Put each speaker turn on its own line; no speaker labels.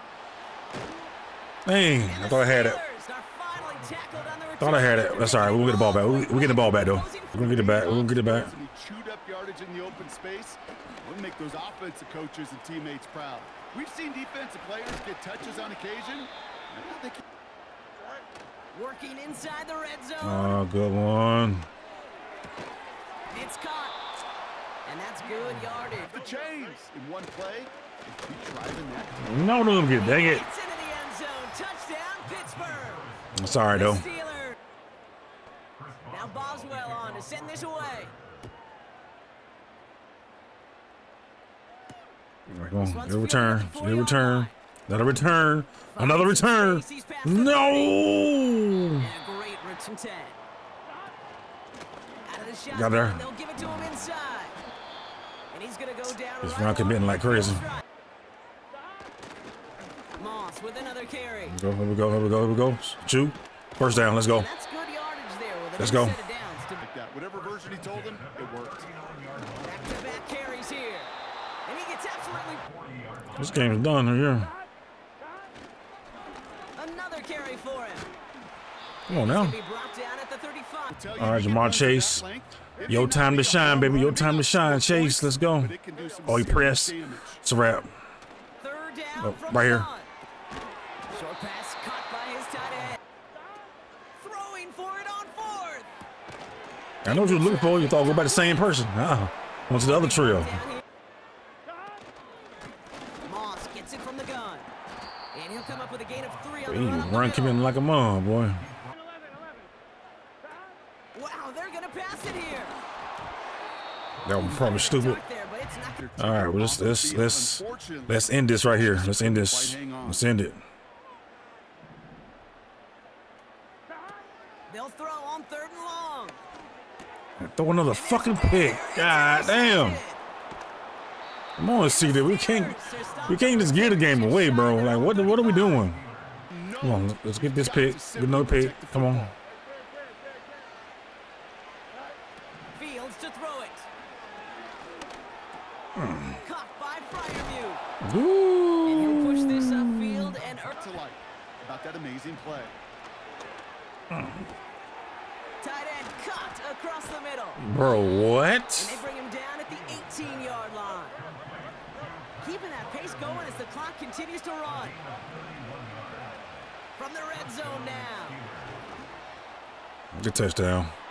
Dang, I thought I had it. Thought I had it. That's all right. We'll get the ball back. We'll, we'll get the ball back though. We're gonna get it back. We're gonna get it back.
Chewed up yardage in the open space. Would make those offensive coaches and teammates proud. We've seen defensive players get touches on occasion. Now they can
Working inside the red zone.
Oh, good one.
It's caught. And that's good yardage.
the chains in one play. and Keep driving that.
No, no, get it. Dang it.
Touchdown, Pittsburgh.
Sorry though.
Now Boswell on to send this away.
Come on, get return. A return. Another return. Another return. No.
And a great return 10. Out of the shotgun,
Got there.
They'll give it to him inside. And he's going to go down
This
right
round committing like crazy.
Strike. Moss with another carry.
Go, here we go, here we go, here we go. Shoot. First down, let's go.
That's good yardage there with
Let's go.
set of downs to
Like that. Whatever version he told him, it worked.
back-to-back carries here. And he gets absolutely
This game's done here.
another carry for him.
Come on now.
Be brought down at the 35.
Tell you
All right,
you get
Ja'Marr
runs of that
Chase. Your time to shine, baby. Your time to shine. Chase, let's go.
but it can
Oh, he pressed. It's a wrap. Oh, right here.
Gun. Short pass caught by his tight end. Throwing for it on fourth.
I know what you were looking for. You thought go by the same person. Uh-uh. Went to the other trio.
Moss gets it from the gun. And he'll come up with a gain of three on
He
the run. up the
run coming like a mom, boy.
Wow, they're gonna pass it here.
That was probably stupid.
Dark there, but it's not
All right, well, let's let's let's let's end this right here. Let's end this.
Quite hang on.
Let's end it.
They'll throw on third and long.
Throw another fucking pick. God damn. Come on, see that we can't we can't just give the game away, bro. Like what what are we doing? Come on, let's get this pick. Get another pick. Come on.
Fields to throw it. Caught by Freiermuth. And he'll
Ooh.
push this upfield and
to like about that amazing play. Hmm.
Tight end cut across the middle.
Bro,
And
what?
they bring him down at the 18-yard line. Keeping that pace going as the clock continues to run. From the red zone now.
Good touchdown.